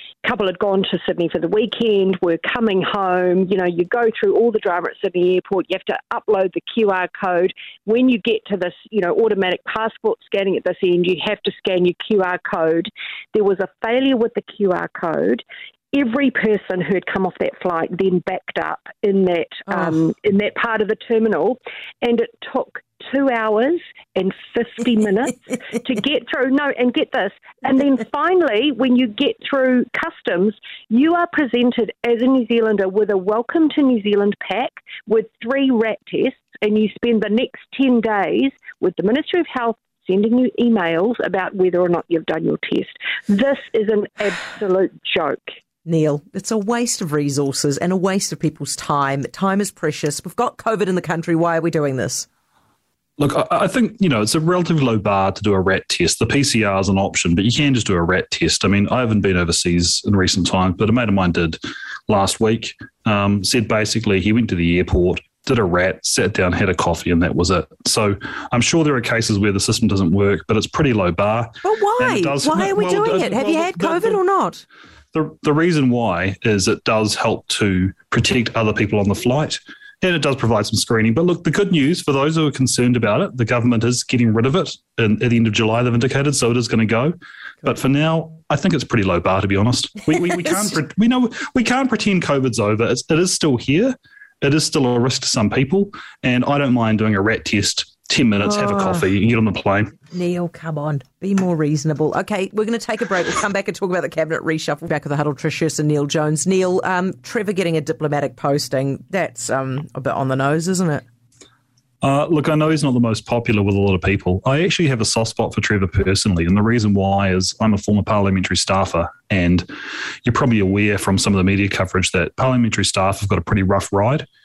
a couple had gone to Sydney for the weekend, were coming home. You know, you go through all the drama at Sydney Airport, you have to upload the QR code. When you get to this, you know, automatic passport scanning at this end, you have to scan your QR code. There was a failure with the QR code every person who had come off that flight then backed up in that oh. um, in that part of the terminal, and it took two hours and 50 minutes to get through. No, and get this. And then finally, when you get through customs, you are presented as a New Zealander with a welcome to New Zealand pack with three rat tests, and you spend the next 10 days with the Ministry of Health sending you emails about whether or not you've done your test. This is an absolute joke. Neil, it's a waste of resources and a waste of people's time. Time is precious. We've got COVID in the country. Why are we doing this? Look, I think, you know, it's a relatively low bar to do a rat test. The PCR is an option, but you can just do a rat test. I mean, I haven't been overseas in recent times, but a mate of mine did last week. Um, said basically he went to the airport, did a rat, sat down, had a coffee, and that was it. So I'm sure there are cases where the system doesn't work, but it's pretty low bar. But why? Does, why are we well, doing it? Have well, you had COVID the, the, or not? The, the reason why is it does help to protect other people on the flight and it does provide some screening. But look, the good news for those who are concerned about it, the government is getting rid of it in, at the end of July, they've indicated, so it is going to go. But for now, I think it's pretty low bar, to be honest. We, we, we can't pre- we know we can't pretend COVID's over. It's, it is still here. It is still a risk to some people, and I don't mind doing a rat test 10 minutes, oh. have a oh. coffee, get on the plane. Neil, come on, be more reasonable. Okay, we're going to take a break. We'll come back and talk about the cabinet reshuffle. Back with the huddle, Trish and Neil Jones. Neil, um, Trevor getting a diplomatic posting, that's um, a bit on the nose, isn't it? Uh, look, I know he's not the most popular with a lot of people. I actually have a soft spot for Trevor personally, and the reason why is I'm a former parliamentary staffer, and you're probably aware from some of the media coverage that parliamentary staff have got a pretty rough ride.